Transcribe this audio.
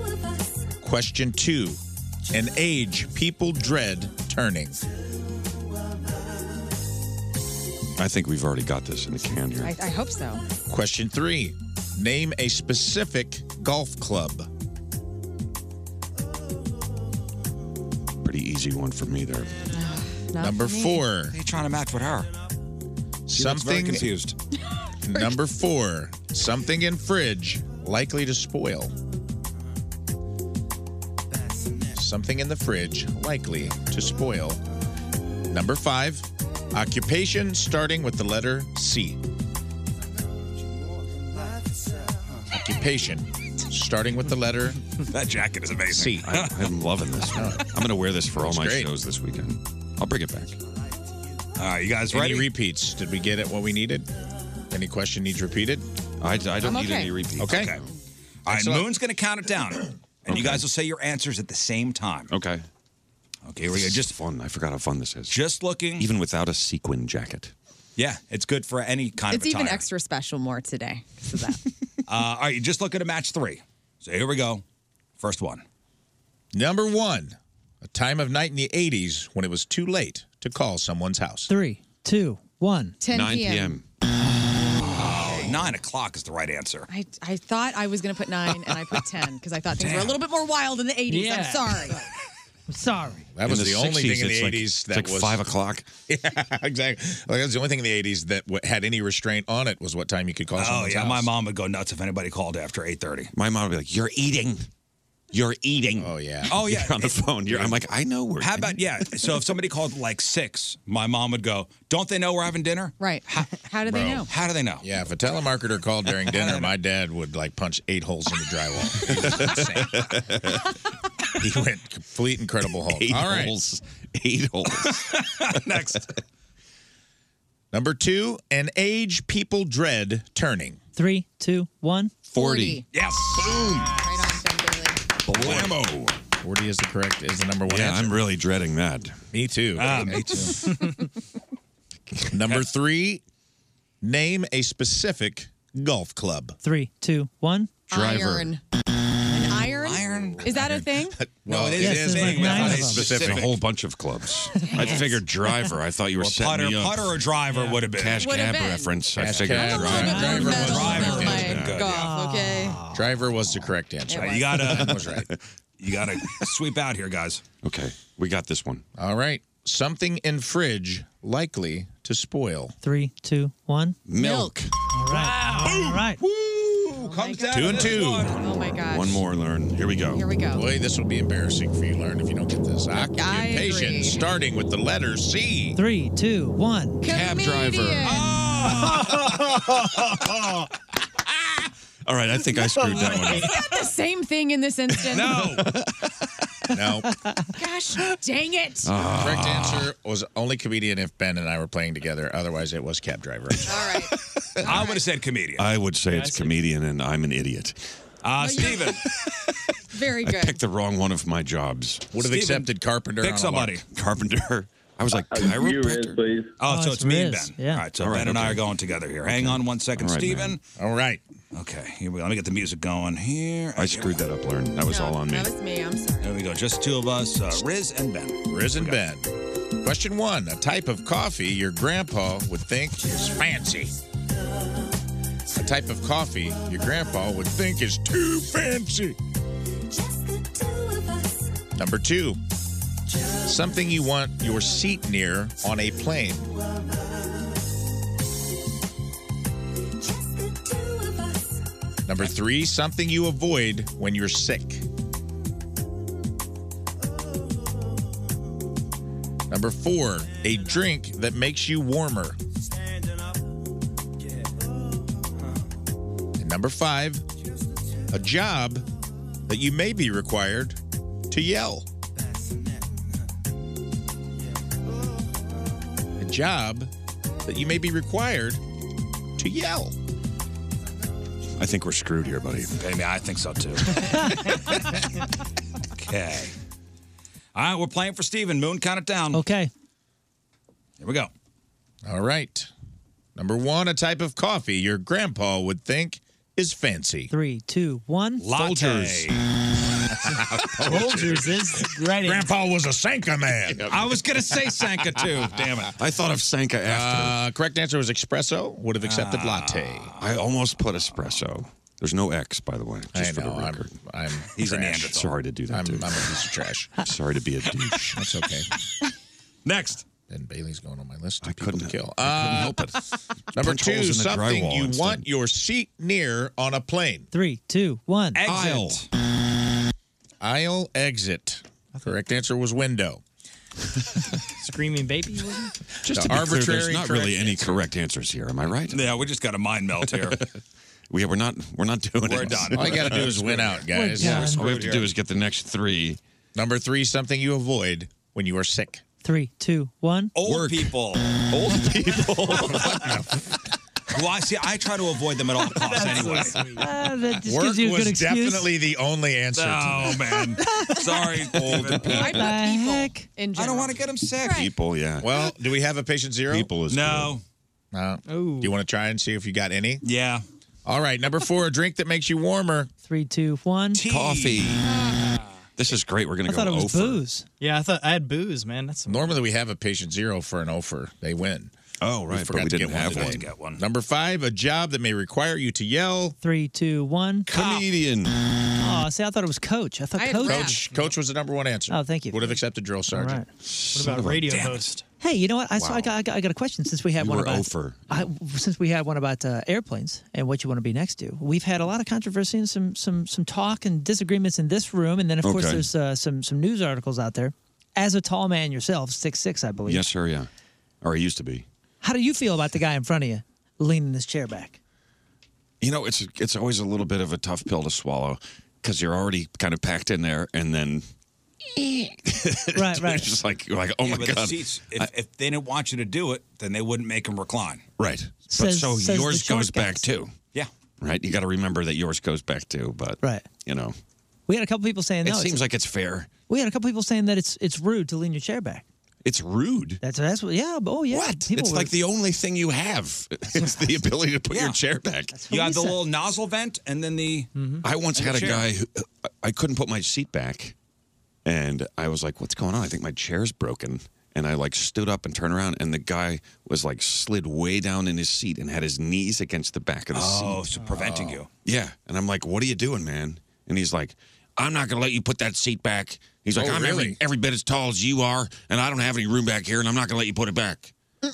Question two. An age people dread turning. I think we've already got this in the can here. I, I hope so. Question three. Name a specific golf club. Pretty easy one for me there. Number four. Are you trying to match with her? Something very confused. Number four. Something in fridge likely to spoil. Something in the fridge likely to spoil. Number five. Occupation starting with the letter C. Occupation starting with the letter. that jacket is amazing. C. I, I'm loving this one. I'm going to wear this for all It's my great. shows this weekend. I'll bring it back. All right, you guys Any ready? repeats? Did we get it what we needed? Any question needs repeated? I, I don't I'm need okay. any repeats. Okay. All right, Excellent. Moon's going to count it down, and you guys will say your answers at the same time. Okay. Okay, here we go. This is Just fun. I forgot how fun this is. just looking. Even without a sequin jacket. yeah, it's good for any kind It's of even attire. extra special more today. 'cause of that. uh, all right, you just looking at match three. So here we go. First one. Number one, A time of night in the 80s when it was too late to call someone's house. Three, two, one. 10 9 p.m. Oh, nine o'clock is the right answer. I, I thought I was going to put nine and I put 10 because I thought things were a Damn. little bit more wild in the 80s. Yeah. I'm sorry. I'm sorry. That In was the the, only 60s, thing in the it's like- 80s it's that like was five o'clock. Yeah, exactly. Like that's the only thing in the 80s that w- had any restraint on it was what time you could call. Oh someone's yeah, house. my mom would go nuts if anybody called after eight thirty. My mom would be like, "You're eating, you're eating." Oh yeah, Oh, yeah. on the phone. You're, I'm like, I know where. How about yeah? So if somebody called like six, my mom would go, "Don't they know we're having dinner?" Right. How, do they know? How do they know? Yeah, if a telemarketer called during dinner, my dad would like punch eight holes in the drywall. He was insane. he went complete incredible Hulk. Eight All right. holes. Eight holes. Next. Number two, an age people dread turning. Three, two, one. 40. Yes. Boom. Blammo. 40 is the correct, is the number one Yeah, answer. I'm really dreading that. Me too. Ah, me too. Number three, name a specific golf club. Three, two, one. Iron. An iron? Iron. Is that a thing? Well, it Yes, is there's a like thing. nine of them. specific. A whole bunch of clubs. I figured driver. I thought you were Or setting putter- me up. putter or driver would have been. Cash Would've cab been. reference. I Cash figured cab, driver. right. Driver was Metal the in my correct answer. golf, okay. Driver was the correct answer. You gotta. That was right. You gotta sweep out here, guys. Okay, we got this one. All right. Something in fridge likely to spoil. Three, two, one. Milk. All right. All right. Woo! Comes down Two and two. Oh my gosh. One more, learn. Here we go. Here we go. Boy, this will be embarrassing for you, Learn, if you don't get this. Occupation agree. starting with the letter C. Three, two, one. Cab driver. Comedian. All right, I think I screwed that one Is up. that the same thing in this instance? No. No. Gosh, dang it. Ah. Correct answer was only comedian if Ben and I were playing together. Otherwise, it was cab driver. I would have said comedian. I would say it's comedian, and I'm an idiot. Uh, Steven. Very I good. picked the wrong one of my jobs. Would have Steven, accepted carpenter pick on a somebody. lark. Carpenter. I was like, you, Riz, chiropractor. please. Oh, Oh, so it's it's, me and Ben. Riz. Yeah. All right, so All right, Ben and I okay. are going together here. Hang on one second, All right, Steven. man. All right. Okay, here we go. Let me get the music going here. I screwed that up, Learn. That was all on me. That was me. I'm sorry. There we go. Just the two of us, uh, Riz and Ben. Riz and Ben. Question one A type of coffee your grandpa would think is fancy. A type of coffee your grandpa would think is too fancy. Number two, something you want your seat near on a plane. Number three, something you avoid when you're sick. Number four, a drink that makes you warmer. And number five, a job that you may be required to yell. A job that you may be required to yell. I think we're screwed here, buddy. I mean, I think so too. okay. All right, we're playing for Steven. Moon, count it down. Okay. Here we go. All right. Number one, a type of coffee your grandpa would think is fancy. Three, two, one. Folgers. Folgers is ready. Grandpa was a Sanka man. I was going to say Sanka too. Damn it. I thought of Sanka after. Uh, correct answer was espresso. Would have accepted Ah. latte. I almost put espresso. There's no X, by the way, just for the record. I'm, He's trash. an Neanderthal. Sorry to do that, I'm, dude. I'm a piece of trash. Sorry to be a douche. That's okay. Next. Then Bailey's going on my list. I couldn't kill. Uh, I couldn't help it. Number Punch two, holes in the something drywall you instead. want your seat near on a plane. Three, two, one. Aisle. Aisle exit. Correct answer was window. Screaming baby. wasn't it? Just to be The clear, arbitrary there's not correct really any correct answers here. Am I right? Yeah, we just got a mind melt here. We, we're not. We're not doing We're it. done. All you got to do is win out, guys. We're done. All we have to do is get the next three. Number three, something you avoid when you are sick. Three, two, one. Oh, Old people. Old people. Well, I see. I try to avoid them at all costs anyway. Ah, that just Work gives you a was good excuse. definitely the only answer. to Oh, man. Sorry. Old I put The people heck? in I general. don't want to get them sick. Right. People. Yeah. that. Well, do we have a patient zero? People is No. No. Do you want to try and see if you got any? Yeah. All right, number four, a drink that makes you warmer. Three, two, one. good. coffee. This is great. We're going I to go thought it was over. booze. Ah. Yeah, I thought I had booze, man. That's Normally we have a patient zero for an offer. They win. Oh, right, We but forgot we to didn't get have one one. To today. get one. Number five, a job that may require you to yell. Three, two, one. Comedian. Oh, see, I thought it was coach. I thought coach. Coach, coach was the number one answer. Oh, thank you. Would have accepted drill sergeant. What about radio host? Hey, you know what? I, so Wow. I, got, I got I got a question since we had You one were about over. I, since we had one about uh, airplanes and what you want to be next to. We've had a lot of controversy and some some some talk and disagreements in this room, and then of course Okay. there's uh, some some news articles out there. As a tall man yourself, six six, I believe. Yes, sir. Yeah. Or I used to be. How do you feel about the guy in front of you leaning his chair back? You know, it's it's always a little bit of a tough pill to swallow because you're already kind of packed in there, and then right, right. It's just like you're like, oh Yeah, my but the god. seats, if, if they didn't want you to do it, then they wouldn't make them recline. Right. Says- but so says the yours short goes back guys. too. Yeah. Right. You got to remember that yours goes back too. But Right. You know, We had a couple people saying no. it it's- seems like it's fair. we had a couple people saying that it's it's rude to lean your chair back. It's rude. That's that's what. Yeah. but- Oh yeah. What? it's like the only thing you have. It's the ability to put your chair back. You have the little nozzle vent, and then the. Mm-hmm. I once and had the a chair. guy who uh, I couldn't put my seat back, and I was like, "What's going on? I think my chair's broken." And I like stood up and turned around, and the guy was like slid way down in his seat and had his knees against the back of the seat. Oh, so preventing you. Yeah, and I'm like, "What are you doing, man?" And he's like, "I'm not gonna let you put that seat back." He's like, Oh, "I'm every, really? every bit as tall as you are, and I don't have any room back here, and I'm not gonna let you put it back."